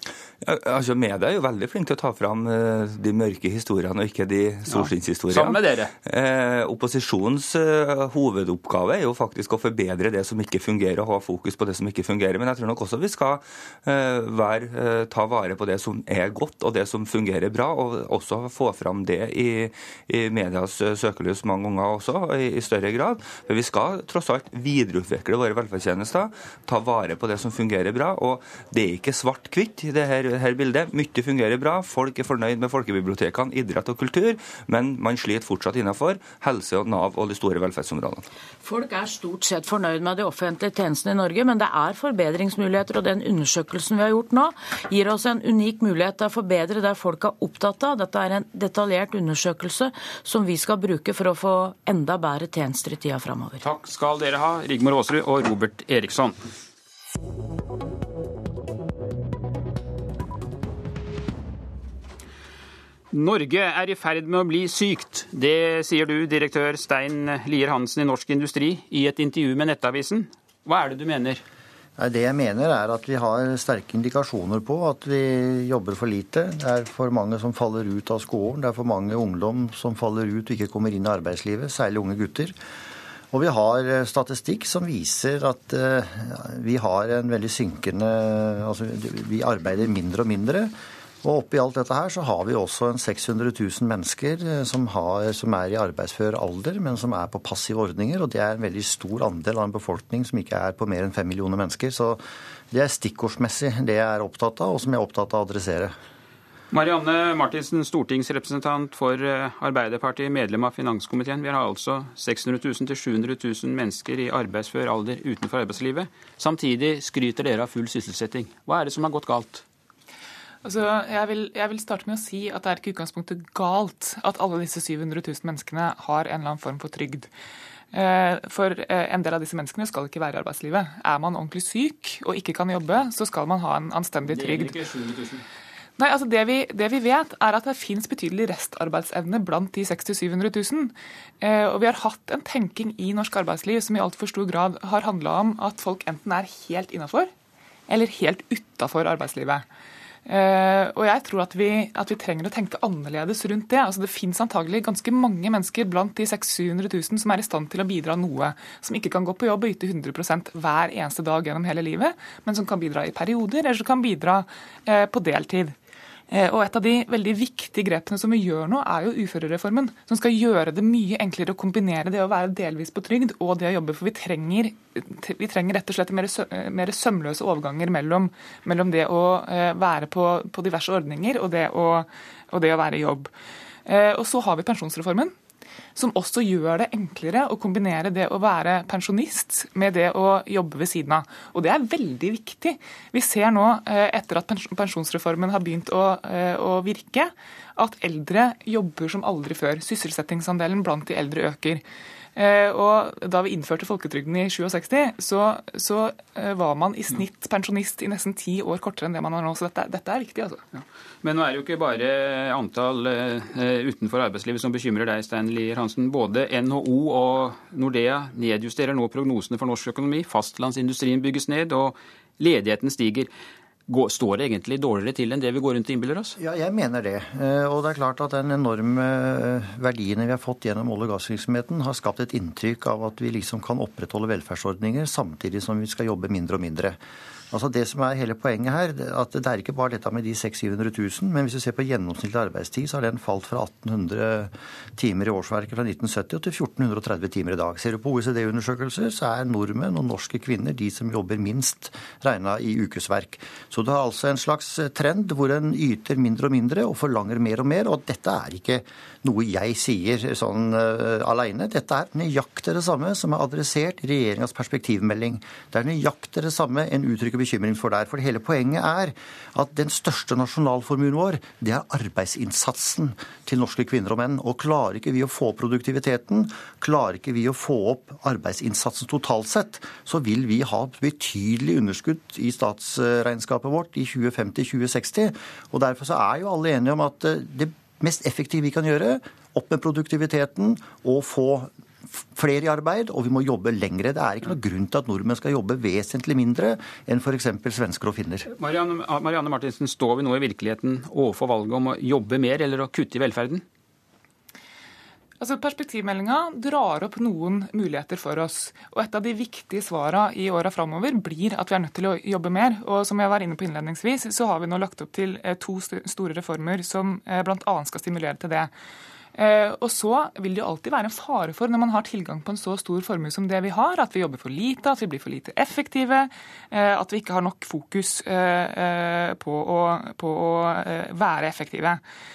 Altså Media er jo veldig flinke til å ta fram uh, de mørke historiene og ikke de solskinnshistoriene. Ja, sammen med dere. Eh, opposisjonens eh, hovedoppgave er jo faktisk å forbedre det som ikke fungerer, og ha fokus på det som ikke fungerer. Men jeg tror nok også vi skal eh, være, ta vare på det som er godt og det som fungerer bra, og også få fram det i, i medias søkelys mange ganger også, i, i, større grad. For vi skal tross alt videreutvikle våre velferdstjenester, ta vare på det som fungerer bra. Og det er ikke svart-hvitt. det her her bildet. Mye fungerer bra, folk er fornøyd med folkebibliotekene, idrett og kultur, men man sliter fortsatt innenfor helse og Nav og de store velferdsområdene. Folk er stort sett fornøyd med de offentlige tjenestene i Norge, men det er forbedringsmuligheter. Og den undersøkelsen vi har gjort nå, gir oss en unik mulighet til å forbedre det folk er opptatt av. Dette er en detaljert undersøkelse som vi skal bruke for å få enda bedre tjenester i tida framover. Takk skal dere ha, Rigmor Aasrud og Robert Eriksson. Norge er i ferd med å bli sykt. Det sier du, direktør Stein Lier Hansen i Norsk Industri, i et intervju med Nettavisen. Hva er det du mener? Det jeg mener er at vi har sterke indikasjoner på at vi jobber for lite. Det er for mange som faller ut av skolen. Det er for mange ungdom som faller ut og ikke kommer inn i arbeidslivet, særlig unge gutter. Og vi har eh, statistikk som viser at eh, vi har en veldig synkende Altså vi arbeider mindre og mindre. Og oppi alt dette her så har vi også en 600 000 mennesker eh, som, har, som, er i arbeidsfør alder, men som er på passive ordninger. Og det er en veldig stor andel av en befolkning som ikke er på mer enn fem millioner mennesker. Så det er stikkordsmessig det jeg er opptatt av, og som jeg er opptatt av å adressere. Marianne Martinsen, stortingsrepresentant for eh, Arbeiderpartiet, medlem av finanskomiteen. Vi har altså 600 000-700 000 mennesker i arbeidsfør alder utenfor arbeidslivet. Samtidig skryter dere av full sysselsetting. Hva er det som har gått galt? Altså, jeg, vil, jeg, vil, starte med å si at det er ikke utgangspunktet galt at alle disse 700 000 menneskene har en eller annen form for trygd. Eh, for eh, en del av disse menneskene skal ikke være i arbeidslivet. Er man ordentlig syk og ikke kan jobbe, så skal man ha en anstendig trygd. Det ikke 700 000. Nei, altså det vi, det vi, vet, er at det fins betydelig restarbeidsevne blant de 600 000-700 000. Eh, og vi har hatt en tenking i norsk arbeidsliv som i altfor stor grad har handla om at folk enten er helt innafor eller helt utafor arbeidslivet. Uh, og jeg tror at vi, at vi, trenger å tenke annerledes rundt det. Altså Det finnes antagelig ganske mange mennesker blant de 600 000 som er i stand til å bidra noe. Som ikke kan gå på jobb og yte 100% hver eneste dag gjennom hele livet, men som kan bidra i perioder, eller som kan bidra uh, på deltid. Eh, og Et av de veldig viktige grepene som vi gjør nå, er jo uførereformen. Som skal gjøre det mye enklere å kombinere det å være delvis på trygd og det å jobbe. For vi trenger, vi trenger rett og slett mer, mer sømløse overganger mellom, mellom, det å eh, være på, på diverse ordninger og det, å, og det å være i jobb. Eh, og så har vi pensjonsreformen, som også gjør det enklere å kombinere det å være pensjonist med det å jobbe ved siden av. Og det er veldig viktig. Vi ser nå, eh, etter at pensjonsreformen har begynt å, eh, å virke, at eldre jobber som aldri før. Sysselsettingsandelen blant de eldre øker. Eh, og da vi innførte folketrygden i 67, så, så eh, var man i snitt pensjonist i nesten ti år kortere enn det man er nå. Så dette, dette er viktig, altså. Ja. Men nå er det jo ikke bare antall uh, utenfor arbeidslivet som bekymrer deg, Stein Lier Hansen. Både NHO og Nordea nedjusterer nå prognosene for norsk økonomi. Fastlandsindustrien bygges ned, og ledigheten stiger. Står det egentlig dårligere til enn det vi går rundt og innbiller oss? Ja, jeg mener det. Eh, og det er klart at den enorme eh, verdiene vi har fått gjennom olje- og gassvirksomheten, har skapt et inntrykk av at vi liksom kan opprettholde velferdsordninger samtidig som vi skal jobbe mindre og mindre. Altså Det som er hele poenget her, at det er ikke bare dette med de 600 000 men hvis du ser på gjennomsnittlig arbeidstid, så har den falt fra 1800 timer i årsverket fra 1970 til 1430 timer i dag. Ser du på OECD-undersøkelser, så er nordmenn og norske kvinner de som jobber minst regna i ukesverk. Så det har altså en slags trend hvor en yter mindre og mindre og forlanger mer og mer. Og dette er ikke noe jeg sier sånn uh, aleine. Dette er nøyaktig det samme som er adressert i regjeringas perspektivmelding. Det er nøyaktig det samme en uttrykker bekymring for der. For hele poenget er at den største nasjonalformuen vår, det er arbeidsinnsatsen til norske kvinner og menn. Og klarer ikke vi å få opp produktiviteten, klarer ikke vi å få opp arbeidsinnsatsen totalt sett, så vil vi ha betydelig underskudd i statsregnskapet vårt i 2050-2060. Og derfor så er jo alle enige om at eh, det mest effektive vi kan gjøre, opp med produktiviteten og få flere i arbeid, og vi må jobbe lengre. Det er ikke noe grunn til at nordmenn skal jobbe vesentlig mindre enn f.eks. svensker og finner. Marianne, Marianne Martinsen, står vi nå i virkeligheten overfor valget om å jobbe mer eller å kutte i velferden? Altså, Perspektivmeldinga drar opp noen muligheter for oss. og Et av de viktige svarene i åra framover blir at vi er nødt til å jobbe mer. og Som jeg var inne på innledningsvis, så har vi nå lagt opp til eh, to store reformer som eh, bl.a. skal stimulere til det. Eh, og så vil det jo alltid være en fare for, når man har tilgang på en så stor formue som det vi har, at vi jobber for lite, at vi blir for lite effektive, eh, at vi ikke har nok fokus eh, på å, på å være effektive.